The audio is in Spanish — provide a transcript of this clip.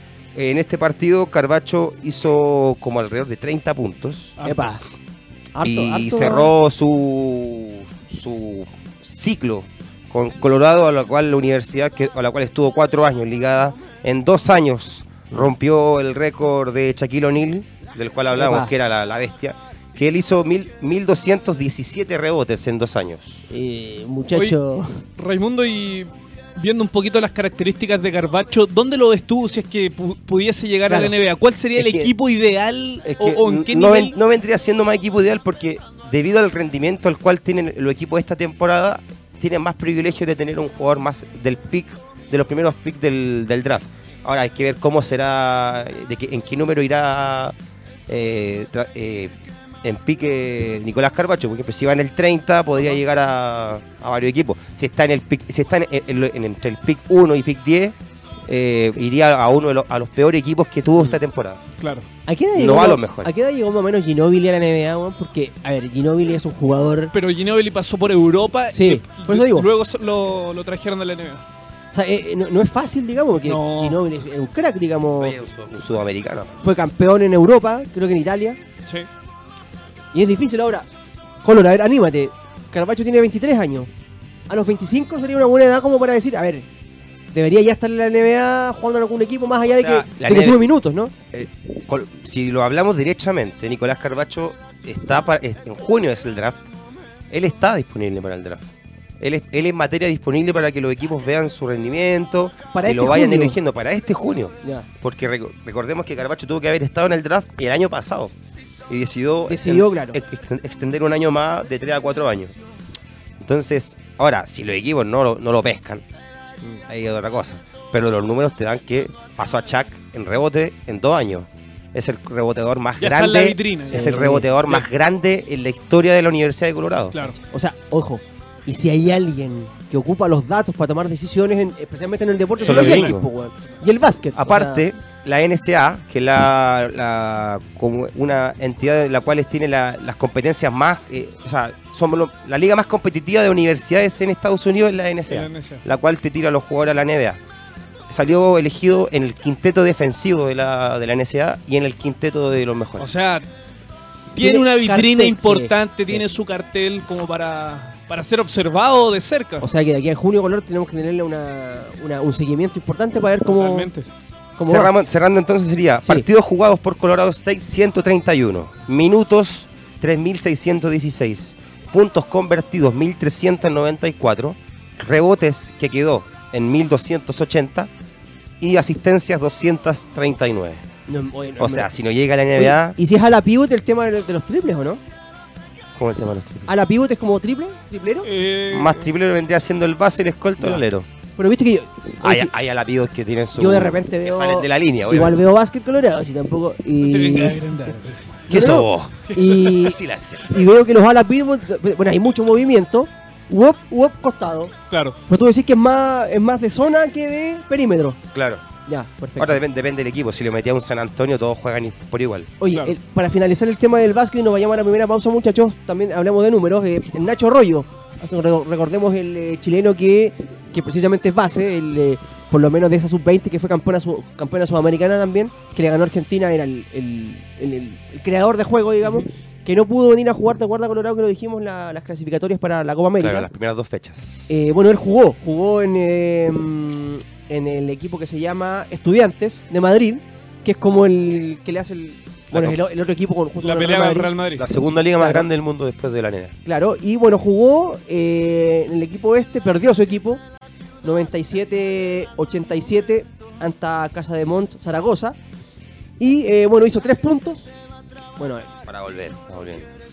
En este partido, Carbacho hizo como alrededor de 30 puntos Harto. Epa. Harto, y harto. cerró su, su ciclo con Colorado, a la cual la universidad que, a la cual estuvo cuatro años ligada, en dos años rompió el récord de Shaquille O'Neal, del cual hablábamos Epa. que era la, la bestia, que él hizo mil, 1.217 rebotes en dos años. Eh, muchacho. Oye, Raimundo, y viendo un poquito las características de Garbacho, ¿dónde lo ves tú si es que pu- pudiese llegar a la Claro. NBA? ¿Cuál sería Es el que- equipo ideal Es o, que o en qué no, ven- nivel? no vendría siendo más equipo ideal porque debido al rendimiento al cual tienen los equipos esta temporada, tienen más privilegio de tener un jugador más del pick, de los primeros picks del, del draft. Ahora hay que ver cómo será, de qué- en qué número irá eh, tra- eh, en pique Nicolás Carbacho, porque pues, si va en el 30 podría llegar a, a varios equipos. Si está en el pick, si está en, en- en- entre el pick 1 y pick 10, eh, iría a uno de los, a los peores equipos que tuvo esta temporada. Claro. ¿A qué edad No llegó, a lo mejor. ¿A qué edad llegó más o menos Ginobili a la NBA, weón? Porque, a ver, Ginobili es un jugador. Pero Ginobili pasó por Europa Sí, y por eso digo. luego so- lo, lo trajeron de la NBA. O sea, eh, eh, no, no es fácil, digamos, porque No. Ginobili es un crack, digamos. Oye, un sud- un sudamericano. Fue campeón en Europa, creo que en Italia. Sí. Y es difícil ahora. Color, a ver, anímate. Carpacho tiene 23 años. A los 25 sería una buena edad como para decir, a ver, debería ya estar en la NBA jugando en algún equipo más allá de O sea, que, la de que NBA sube minutos, ¿no? Eh, col- si lo hablamos derechamente, Nicolás Carbacho está pa- es- en junio es el draft. Él está disponible para el draft. Él es, él es materia disponible para que los equipos vean su rendimiento Para y este lo vayan junio. eligiendo para este junio. Ya. Porque reco- recordemos que Carbacho tuvo que haber estado en el draft el año pasado. Y decidió, Decidió, exten- claro. ex- ex- extender un año más de 3 a 4 años. Entonces, ahora, si los equipos no lo, no lo pescan, ahí es otra cosa. Pero los números te dan que pasó a Chuck en rebote en dos años. Es el reboteador más Ya está en grande. la vitrina, ya. es el reboteador más grande en la historia de la Universidad de Oh. Colorado. Claro. O sea, ojo, y si hay alguien que ocupa los datos para tomar decisiones, en- especialmente en el deporte, Son son los los Yankees, gringos. po, weón. Y el básquet. o sea, Aparte, la NSA, que es la, la- como una entidad de la cual tiene la- las competencias más, eh, o sea, somos lo- la liga más competitiva de universidades en Estados Unidos es la NSA, La NSA. la cual te tira a los jugadores a la NBA. Salió elegido en el quinteto defensivo de la, de la NSA y en el quinteto de los mejores. O sea, tiene, Tiene una vitrina cartel, importante, sí, tiene su cartel como para, para ser observado de cerca. o sea que de aquí a junio color tenemos que tenerle una, una- un seguimiento importante para ver cómo, Totalmente. cómo va. Cerramos- cerrando entonces sería Sí. partidos jugados por Colorado State 131, minutos 3616, puntos convertidos 1394, rebotes que quedó en 1280 y asistencias 239. No, oye, no, O me- sea, si no llega a la Oye, NBA, Y si es a la pivot el tema de de los triples, ¿o no? como el tema de los triples. A la pivot es como triple, triplero. Eh, Más triplero vendría siendo el base, el escolta, el alero. Pero viste que yo. Hay, oye, hay alapidos que tienen su... Yo de repente que veo- salen de la línea, igual ah, obviamente. veo básquet colorado, si tampoco. tiene que Y, agrandar. ¿Qué Yo sos no- vos? y, Así la hacen. y veo que los ala pivot. Bueno, hay mucho movimiento. Wop, wop costado. Claro. Pero tú decís que es más, es más de zona que de perímetro. Claro. Ya, perfecto. Ahora depende, depende del equipo. Si le metía un San Antonio, todos juegan por igual. Oye, Claro. el- para finalizar el tema del básquet y nos vayamos a la primera pausa, muchachos, también hablamos de números. eh, el Nacho Arroyo, hace- reco- recordemos el eh, chileno que, que precisamente es base, el, eh, por lo menos de esa sub-20 que fue campeona, su- campeona sudamericana también, que le ganó a Argentina, era el, el- el- el- el creador de juego, digamos, que no pudo venir a jugar, ¿te acuerdas, Colorado, que lo dijimos, la- las clasificatorias para la Copa América? Claro, las primeras dos fechas. Eh, bueno, él jugó, jugó en, eh, mm, en el equipo que se llama Estudiantes de Madrid, que es como el que le hace el, bueno, es el, o- el otro equipo con, junto La con el pelea Real del Real Madrid. Madrid. La segunda liga más Claro. grande del mundo después de la E NBA. Claro, y bueno, jugó eh, en el equipo este, perdió su equipo, 97-87 ante Casa de Mont, Zaragoza. Y eh, bueno, hizo tres puntos, bueno, Para volver. para volver.